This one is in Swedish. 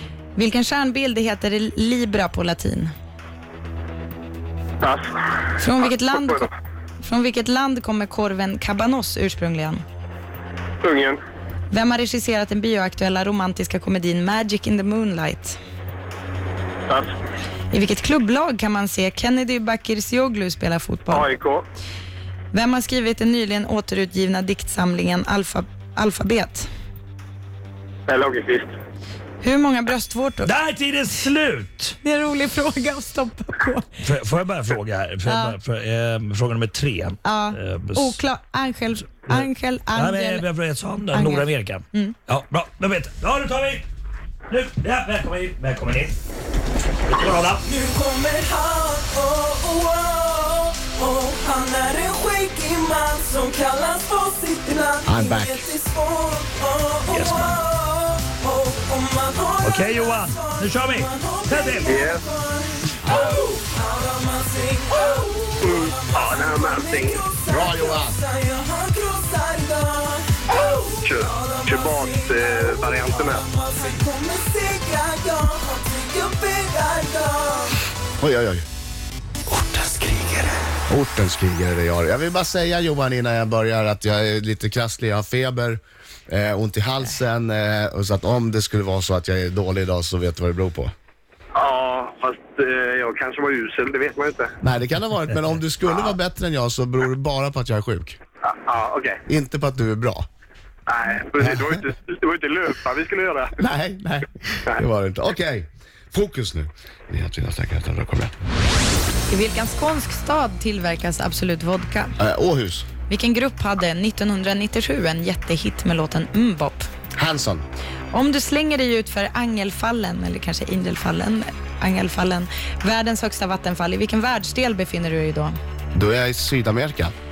Vilken stjärnbild heter Libra på latin? Pass. Från vilket land, Oj då. från vilket land kommer korven cabanos ursprungligen? Ungern. Vem har regisserat den bioaktuella romantiska komedin Magic in the Moonlight? Pass. I vilket klubblag kan man se Kennedy Bakircioglu spela fotboll? AIK. Vem har skrivit den nyligen återutgivna diktsamlingen Alfa, Alfabet? Eh, Lagerkvist. Hur många bröstvårtor? Där är tiden slut! Det är en rolig fråga att stoppa på. F- Får jag bara fråga här? Får jag bara, för, eh, fråga nummer tre. Ja, Eh, s- oklart. Angel, Angel, Nej, men Angel. jag- jag sa Angel. Mm. Nordamerika. Ja, bra. Då vet jag. Ja, nu tar vi. Nu. Ja, välkommen in. Välkommen in. Glada. Nu kommer han, oh, oh, oh, oh. Han är en skäggig man som kallas på sitt namn I'm back. Inget är svårt, oh, oh, Yes, man. oh, oh. Om man har Okej, Johan. Nu kör vi. Tänd till. Yes. Ja, den här Mansing. Bra Johan! Kör, kör basvarianten här. Oj, oj, oj. Ortens krigare. Ortens krigare det jag. Jag vill bara säga Johan innan jag börjar att jag är lite krasslig, jag har feber, eh, ont i halsen eh, och så att om det skulle vara så att jag är dålig idag så vet du vad det beror på. Ja, fast eh, jag kanske var usel, det vet man ju inte. Nej, det kan det ha varit, men om du skulle vara bättre än jag så beror det bara på att jag är sjuk. Ja, ja okej. Inte på att du är bra. Nej, precis. Det var ju inte, det var ju inte löpa vi skulle göra. Nej, nej, det var det inte. Okej, fokus nu. Ni har tvingat snacka utan rök, kom igen. I vilken skånsk stad tillverkas Absolut Vodka? Eh, Åhus, Vilken grupp hade 1997 en jättehit med låten Mbop? Hanson, Om du slänger dig ut för Angelfallen, eller kanske Angelfallen, Angelfallen, världens högsta vattenfall, i vilken världsdel befinner du dig då? då är jag i Sydamerika.